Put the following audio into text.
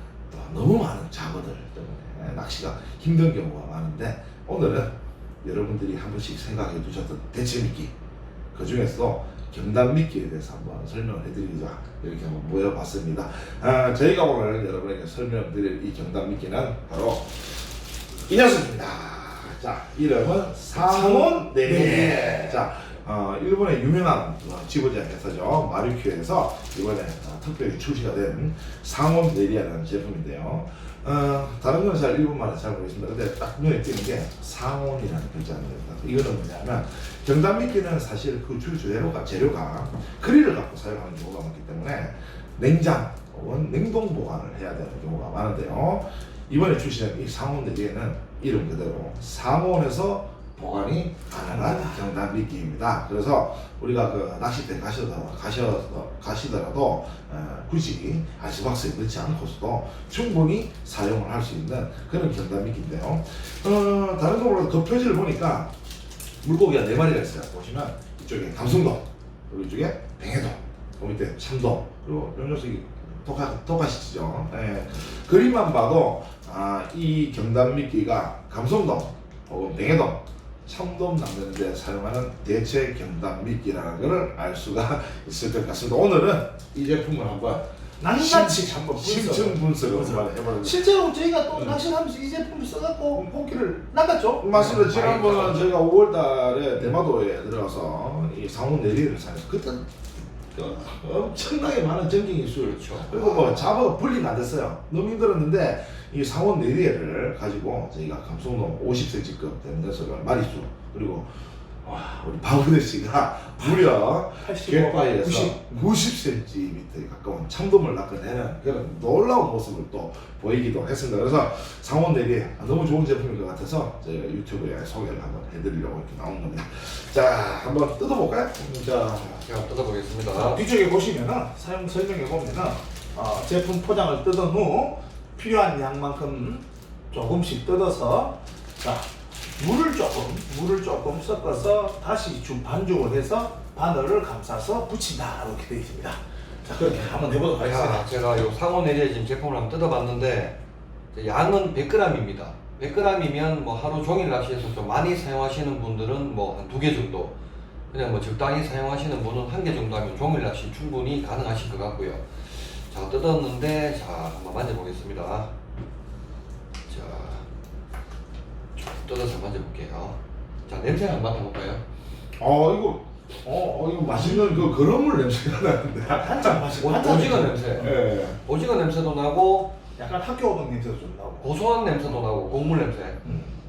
또 너무 많은 작어들 때문에 낚시가 힘든 경우가 많은데 오늘은 여러분들이 한 번씩 생각해 두셨던 대체미끼 그 중에서 경단미끼에 대해서 한번 설명을 해드리자 이렇게 한번 모여봤습니다. 아, 저희가 오늘 여러분에게 설명드릴 이 경단미끼는 바로 이 녀석입니다. 자, 이름은 상온 네리. 자, 어, 일본의 유명한 어, 지보자 회사죠. 마리큐에서 이번에 어, 특별히 출시가 된 상온 네리아라는 제품인데요. 어, 다른 건 잘 일본말은 잘 모르겠습니다. 근데 딱 눈에 띄는 게 상온이라는 글자입니다. 이거는 뭐냐면 경단미끼는 사실 그 주 재료가 재료가 크릴을 갖고 사용하는 경우가 많기 때문에 냉장 혹은 냉동 보관을 해야 되는 경우가 많은데요. 이번에 출시된 이 상온 네리에는 이름 그대로 상온에서 보관이 가능한 경단 미끼입니다. 그래서 우리가 그 낚싯대 가시더라도, 가셔서, 가시더라도 어, 굳이 아이스박스에 넣지 않고서도 충분히 사용을 할 수 있는 그런 경단 미끼인데요. 어, 다른 거보다 그 표지를 보니까 물고기가 네 마리가 있어요. 보시면 이쪽에 감성돔, 그리고 이쪽에 뱅해돔, 그 밑에 참돔, 그리고 이 녀석이 똑같, 똑같이죠. 예. 그림만 봐도 아, 이 경단 미끼가 감성돔 혹은 뱅해돔 참돔 남는데 사용하는 대체 경단 미끼라는 것을 알 수가 있을 것 같습니다. 오늘은 이 제품을 한번 낱낱이 한번 분석. 심층 분석을 분석. 한번 해보는 실제로 저희가 또 음. 낚시를 하면서 이 제품을 써갖고 포기를 낚았죠. 맞습니다. 음, 지난번은 많이 저희가 5월달에 대마도에 들어가서 이 상온 내리를 사면서 그때 엄청나게 많은 전갱이 술 그렇죠. 그리고 뭐 잡아가 분리가 안 됐어요. 너무 힘들었는데 이 상온 내리를 가지고 저희가 감성돔 50cm급 되는 녀석을 마리수 그리고 와 우리 박은혜 씨가 무려 85, 갯바위에서 90. 90cm 가까운 참돔을 낚아내는 그런 놀라운 모습을 또 보이기도 했습니다. 그래서 상온 내리 너무 좋은 제품인 것 같아서 저희가 유튜브에 소개를 한번 해드리려고 이렇게 나온 겁니다. 자 한번 뜯어볼까요? 자 제가 자, 뜯어보겠습니다. 뒤쪽에 보시면은 사용 설명에 보면은 어, 제품 포장을 뜯은 후 필요한 양만큼 조금씩 뜯어서 자 물을 조금 물을 조금 섞어서 다시 주 반죽을 해서 바늘을 감싸서 붙인다 이렇게 되어 있습니다. 자 그렇게 한번 해보도록 하겠습니다. 야, 제가 요 상온 내리에 지금 제품을 한번 뜯어봤는데 양은 100g입니다. 100g이면 뭐 하루 종일 낚시해서 좀 많이 사용하시는 분들은 뭐 한 두 개 정도 그냥 뭐 적당히 사용하시는 분은 한 개 정도 하면 종일 낚시 충분히 가능하실 것 같고요. 자 뜯었는데 자 한번 만져보겠습니다. 자쭉 뜯어서 만져볼게요. 자 냄새 한번 맡아볼까요? 어 이거 어, 어 이거 맛있는 그 그런물 냄새가 나는데. 한잔 마시고 오- 한잔 오징어 냄새. 냄새. 예. 오징어 냄새도 나고 약간 학교 오던 냄새도 좀 나고. 고소한 냄새도 나고 곡물 냄새. 음.